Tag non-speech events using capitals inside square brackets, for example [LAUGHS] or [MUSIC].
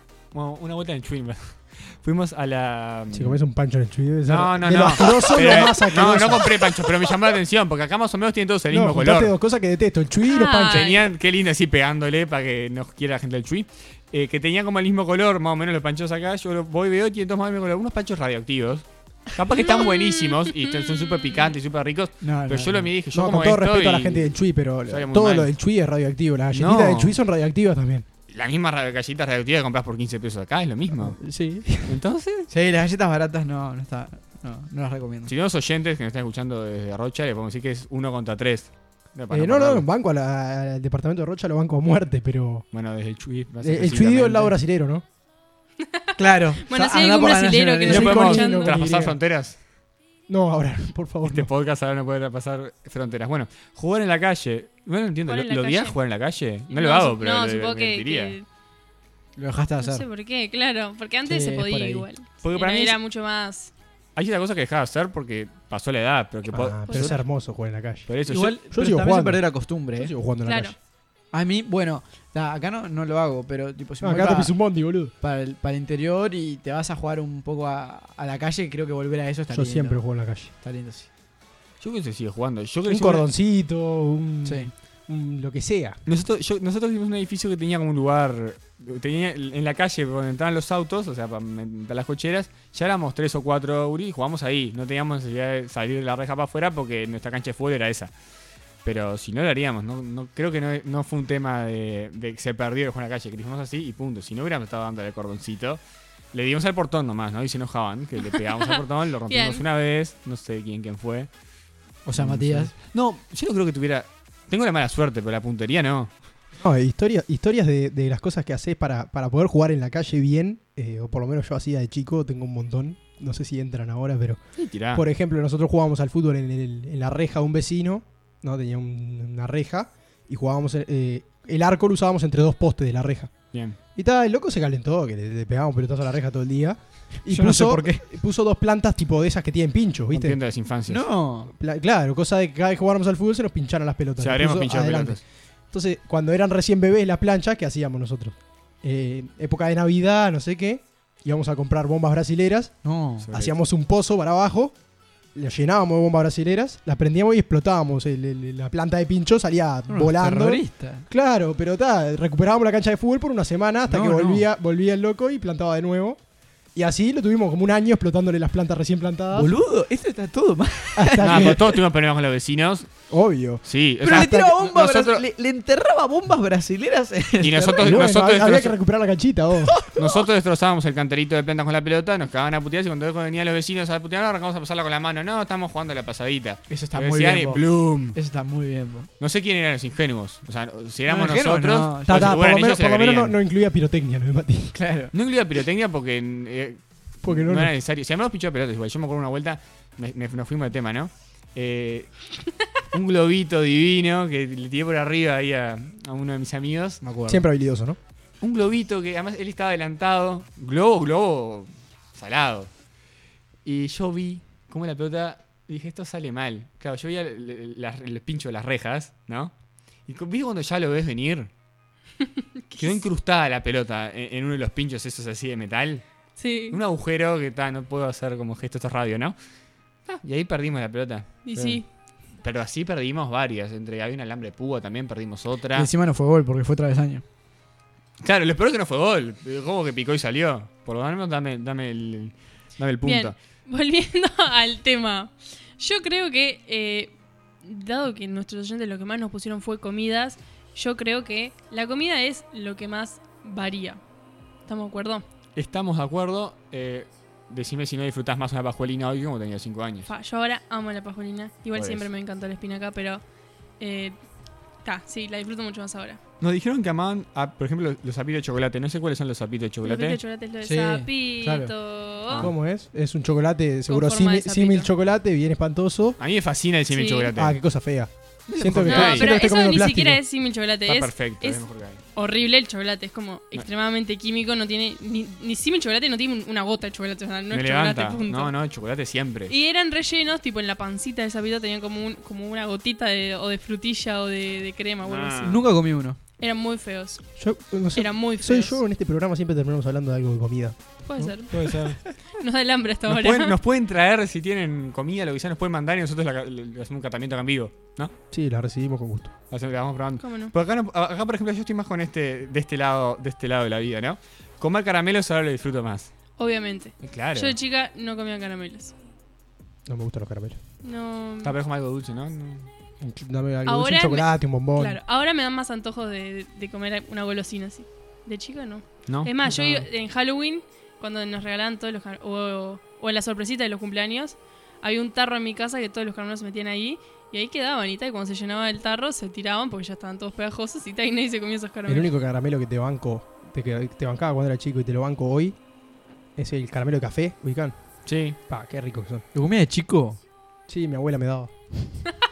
bueno, una vuelta en Schwimmer. [LAUGHS] Fuimos a la Si comes un pancho en el chuy, debe ser No, no, de no. lo asqueroso, Pero, lo más no, asqueroso. no compré panchos, pero me llamó la atención porque acá más o menos tienen todos el No, mismo juntaste color. dos cosas que detesto, el chuy y los Ah. panchos. Tenían, qué lindo así pegándole para que nos quiera la gente del Chui. eh, que tenían como el mismo color, más o menos los panchos acá. Yo los voy y veo y tienen todos más o menos color. Unos panchos radioactivos. Capaz que están buenísimos y son súper picantes y súper ricos. No, Pero no, yo lo no. miré y dije, yo Ah, No, como con todo esto respeto a la y- gente del Chuy, pero sale muy todo mal. lo del Chuy es radioactivo. Las galletitas No. del Chuy son radioactivas también. La misma ra- galleta radioactiva que compras por 15 pesos acá es lo [LAUGHS] mismo. Sí. Entonces, Sí, las galletas baratas no, no está. No, no las recomiendo. si no los oyentes que nos están escuchando desde Rocha, le podemos decir que es uno contra tres. No, para Eh, no no, no, perderlo. banco a la- al departamento de Rocha, lo banco a muerte, pero. Bueno, desde el Chuy. Eh, El Chuy dio el lado brasilero, ¿no? Claro. Bueno, O sea, si hay anda algún por la brasilero ¿No que nos Yo esté me podemos escuchando. imagino- traspasar fronteras? No, ahora, [LAUGHS] por favor. Este no. podcast ahora no puede traspasar fronteras. Bueno, jugar en la calle. No lo entiendo. Jugar ¿Lo, en la lo odias calle? jugar en la calle? No, lo hago, su- pero No, lo, supongo lo que, mentiría. que- Lo dejaste de No sé hacer. por qué, claro. Porque antes Sí, se es por podía ahí. igual. Porque para Era- mí era mucho más. hay una cosa que dejaba de hacer porque pasó la edad. Pero que po- Ah, pero es hermoso jugar en la calle. por eso Igual, yo- pero sigo también se jugando. perdió la costumbre. Yo ¿eh? sigo jugando en la Claro. calle. A mí, bueno, ta, acá no, no lo hago, pero tipo, si Ah, me voy acá te para, piso un bondi, boludo. para el, para el interior y te vas a jugar un poco a, a la calle, creo que volver a eso está Yo lindo. siempre juego en la calle. Está lindo, sí. yo creo que se sigue jugando. Yo creo que Un yo- cordoncito, un, Sí. un lo que sea. Nosotros, yo- nosotros vivimos en un edificio que tenía como un lugar. Tenía en la calle donde entraban los autos, o sea, para, las cocheras, ya éramos tres o cuatro Uri y jugábamos ahí. No teníamos necesidad de salir de la reja para afuera porque nuestra cancha de fútbol era esa. Pero si no lo haríamos, no, no- creo que no, no fue un tema de, de que se perdió el juego en la calle, que dijimos así y punto. Si no hubiéramos estado dando el cordoncito, le dimos al portón nomás, ¿no? Y se enojaban, que le pegábamos al portón, lo rompimos Bien. una vez, no sé quién quién fue. O sea, No Matías. sé. No, yo no creo que tuviera. Tengo la mala suerte, pero la puntería no. No, historia- historias de, de las cosas que haces para, para poder jugar en la calle bien, eh, o por lo menos yo hacía de chico, tengo un montón. No sé si entran ahora, pero. Sí, tirá. Por ejemplo, nosotros jugábamos al fútbol en, el- en la reja de un vecino, ¿no? Tenía un- una reja, y jugábamos. eh, el arco lo usábamos entre dos postes de la reja. Bien. Y tal, el loco se calentó, que le, le pegábamos pelotazo a la reja todo el día. Y Yo no sé puso- por qué. puso dos plantas tipo de esas que tienen pinchos, ¿Viste? ¿viste? Entiendo las infancias. No. Pla- Claro, cosa de que cada vez que jugáramos al fútbol se nos pincharon las pelotas. Se Las habremos puso pinchado adelante. pelotas. Entonces, cuando eran recién bebés las planchas, ¿qué hacíamos nosotros? Eh, época de Navidad, no sé qué, íbamos a comprar bombas brasileras, No. Sí. hacíamos un pozo para abajo, lo llenábamos de bombas brasileras, las prendíamos y explotábamos. El- el- la planta de pincho Ah, salía Unos volando. terroristas. Claro, pero ta, recuperábamos la cancha de fútbol por una semana hasta No, que no. volvía, volvía el loco y plantaba de nuevo. Y así lo tuvimos como un año explotándole las plantas recién plantadas. Boludo, esto está todo mal. hasta Nada, que- pues todos tuvimos problemas con los vecinos. obvio. Sí. o Pero sea, le tiraba hasta- bombas, nosotros- bras- le, le enterraba bombas brasileras. en el Y nosotros, Y bueno, nosotros, había, había que destroz- recuperar la canchita, vos. [LAUGHS] nosotros destrozábamos el canterito de plantas con la pelota, nos cagaban a putear y cuando venían los vecinos a putear, arrancamos a pasarla con la mano. No, estamos jugando la pasadita. [LAUGHS] Eso está Lo muy decían bien. y vos. Bloom. Eso está muy bien. vos. No sé quién eran los ingenuos. O sea, si éramos No, ingenuos nosotros, no. pues, Ta, ta, por eran lo ellos menos, se la por lo menos no, creían. no incluía pirotecnia, lo de Mati. Claro. No incluía pirotecnia porque eh, [LAUGHS] Porque no, no, era necesario. Si habíamos pinchado pelotas, igual yo me acuerdo una vuelta, me- me- nos fuimos de tema, ¿no? Eh, un globito divino que le tiré por arriba ahí a, a uno de mis amigos. Me acuerdo. siempre habilidoso, ¿no? Un globito que además él estaba adelantado. Globo, globo salado. Y yo vi cómo la pelota. Dije, esto sale mal. Claro, yo veía el, el- las- el pincho de las rejas, ¿no? Y cu- vi cuando ya lo ves venir. Quedó incrustada la pelota en, en uno de los pinchos esos así de metal. Sí. Un agujero que ta, no puedo hacer como gesto, esto es radio, ¿no? Ah, y ahí perdimos la pelota. Y sí. Pero así perdimos varias. Entre había un alambre de púa también, perdimos Y otra. encima no fue gol porque fue travesaño. Claro, lo peor es que no fue gol. Como que picó y salió. Por lo menos dame, dame el, dame el punto. Bien. Volviendo [LAUGHS] al tema. Yo creo que, eh, dado que nuestros oyentes lo que más nos pusieron fue comidas, yo creo que la comida es lo que más varía. ¿Estamos de acuerdo? Estamos de acuerdo. eh, decime si no disfrutás más una pascualina hoy que como tenía 5 años. Fa, yo ahora amo la pajolina. Igual Por siempre eso. me encantó la espinaca, pero. eh, Ta, sí, la disfruto mucho más ahora. Nos dijeron que amaban, a- por ejemplo, los zapitos de chocolate. No sé cuáles son los zapitos de Los chocolate. de chocolate es lo de Sí, sapito. Ah. ¿Cómo es? Es un chocolate, seguro forma de símil símil sapito. chocolate, bien espantoso. A mí me fascina el cine Sí. chocolate. Ah, qué cosa fea. Siento que, No, Ay. siento pero que estoy eso ni comiendo plástico. siquiera es simil chocolate. Está es perfecto. es- es mejor que hay. horrible el chocolate. Es como extremadamente químico. No tiene. Ni, ni simil chocolate no tiene un- una gota de chocolate. O sea, no me es chocolate, levanta. punto. No, no, chocolate siempre. Y eran rellenos, tipo en la pancita del sapito tenían como, un, como una gotita de, o de frutilla o de, de crema. o algo Ah. así. Nunca comí uno. Eran muy feos. Yo, no sé, Eran muy soy feos. yo en este programa siempre terminamos hablando de algo de comida. Puede ¿no? ser. [LAUGHS] Puede ser. Nos da el hambre hasta Nos ahora. pueden, nos pueden traer, si tienen comida, lo que sea, nos pueden mandar y nosotros la- le- le hacemos un catamiento acá en vivo, ¿no? Sí, la recibimos con gusto. Hacemos- la vamos probando. [LAUGHS] ¿Cómo no? Por acá, no- acá, por ejemplo, yo estoy más con este, de este lado, de este lado de la vida, ¿no? Comer caramelos ahora lo disfruto más. Obviamente. Eh, Claro. Yo de chica no comía caramelos. No me gustan los caramelos. No. Está pero es como algo dulce, ¿no? No. Un ch- Dame algo, Ahora un me- chocolate, un bombón. Claro, ahora me dan más antojos de, de comer una golosina así. De chica no. ¿No? Es más, yo No. iba- en Halloween, cuando nos regalaban todos los car- o, o en la sorpresita de los cumpleaños, había un tarro en mi casa que todos los caramelos se metían ahí y ahí quedaban y tal, y cuando se llenaba el tarro se tiraban porque ya estaban todos pegajosos y tal, y nadie se comía esos El caramelos. único caramelo que te banco, te, que te bancaba cuando era chico y te lo banco hoy, es el caramelo de café, ubicán. Sí. Pa, qué rico que son. ¿Lo comía de chico? Sí, mi abuela me daba.